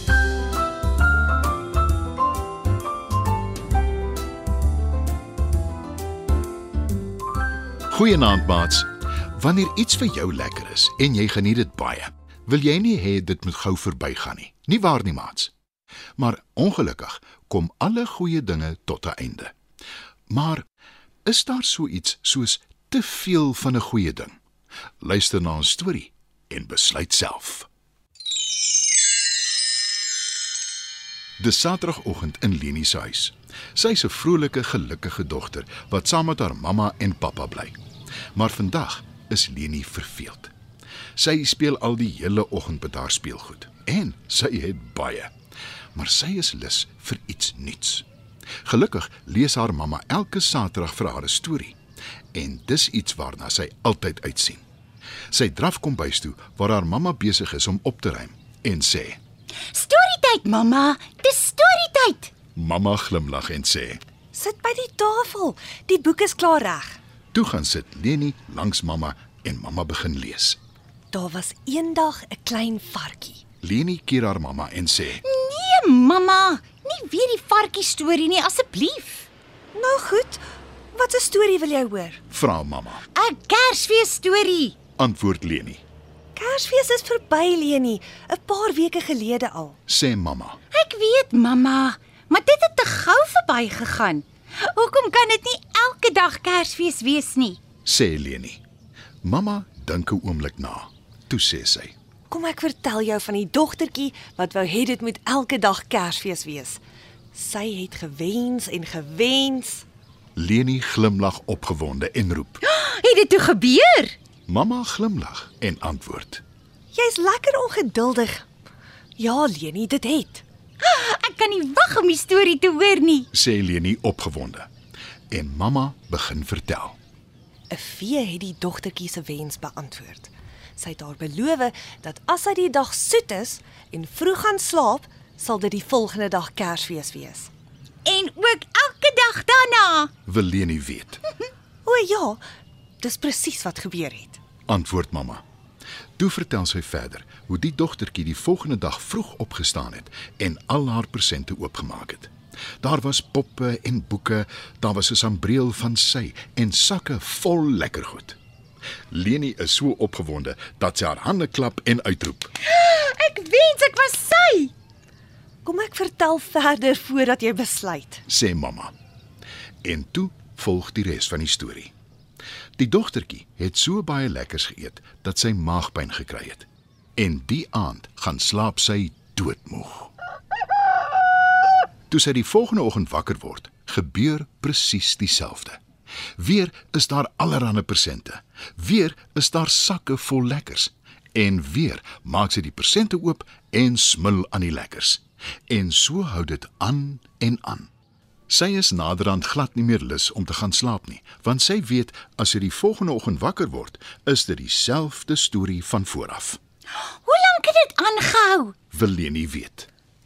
Goeienaand maats. Wanneer iets vir jou lekker is en jy geniet dit baie, wil jy nie hê dit moet gou verbygaan nie. Nie waar nie, maats? Maar ongelukkig kom alle goeie dinge tot 'n einde. Maar is daar so iets soos te veel van 'n goeie ding? Luister na 'n storie en besluit self. Dis Saterdagoggend in Leni se huis. Sy's 'n vrolike, gelukkige dogter wat saam met haar mamma en pappa bly. Maar vandag is Leni verveeld. Sy speel al die hele oggend met haar speelgoed en sy het baie. Maar sy is lus vir iets nuuts. Gelukkig lees haar mamma elke Saterdag vir haar 'n storie en dis iets waarna sy altyd uitsien. Sy draf kom bys toe waar haar mamma besig is om op te ruim en sê: Storietyd, mamma. Dis storietyd. Mamma glimlag en sê: Sit by die tafel. Die boek is klaar reg. "Toe gaan sit Leni langs mamma en mamma begin lees." Daar was eendag 'n klein varkie. Leni keer haar mamma en sê: Nee, mamma. Nie weer die varkie storie nie, asseblief. Nou goed. Wat 'n storie wil jy hoor? "Vra mamma." 'n Kersfees storie. Antwoord Leni. Kersfees is verby, Leni, 'n paar weke gelede al. Sê mamma. Ek weet, mamma, maar dit het te gou verbygegaan. Hoekom kan dit nie elke dag Kersfees wees nie? Sê Leni. Mamma dink 'n oomblik na. Toe sê sy: Kom ek vertel jou van die dogtertjie wat wou hê dit moet elke dag Kersfees wees. Sy het gewens en gewens. Leni glimlag opgewonde en roep. Het dit toe gebeur? Mamma glimlag en antwoord: Jy's lekker ongeduldig. Ja, Leni, dit het. Kan nie wag om die storie te hoor nie. sê Leni opgewonde. En mamma begin vertel. 'n Vee het die dogtertjie se wens beantwoord. Sy het haar beloof dat as sy die dag soet is en vroeg gaan slaap, sal dit die volgende dag Kersfees wees. En ook elke dag daarna. Wil Leni weet? O ja, dis presies wat gebeur het. Antwoord mamma. Toe vertel sy verder hoe die dogtertjie die volgende dag vroeg opgestaan het en al haar presente oopgemaak het. Daar was poppe en boeke, daar was 'n sambreel van sy en sakke vol lekker goed. Leni is so opgewonde dat sy haar hande klap en uitroep. Ek wens ek was sy. Kom ek vertel verder voordat jy besluit. sê mamma. En toe volg die res van die storie. Die dogtertjie het so baie lekkers geëet dat sy maagpyn gekry het. En die aand gaan slaap sy doodmoeg. Toe sy die volgende oggend wakker word, gebeur presies dieselfde. Weer is daar allerlei persente. Weer is daar sakke vol lekkers. En weer maak sy die persente oop en smil aan die lekkers. En so hou dit aan en aan. Sy is naderhand glad nie meer lus om te gaan slaap nie, want sy weet as sy die volgende oggend wakker word, is dit dieselfde storie van vooraf. Hoe lank het dit aangehou? Wil Leni weet.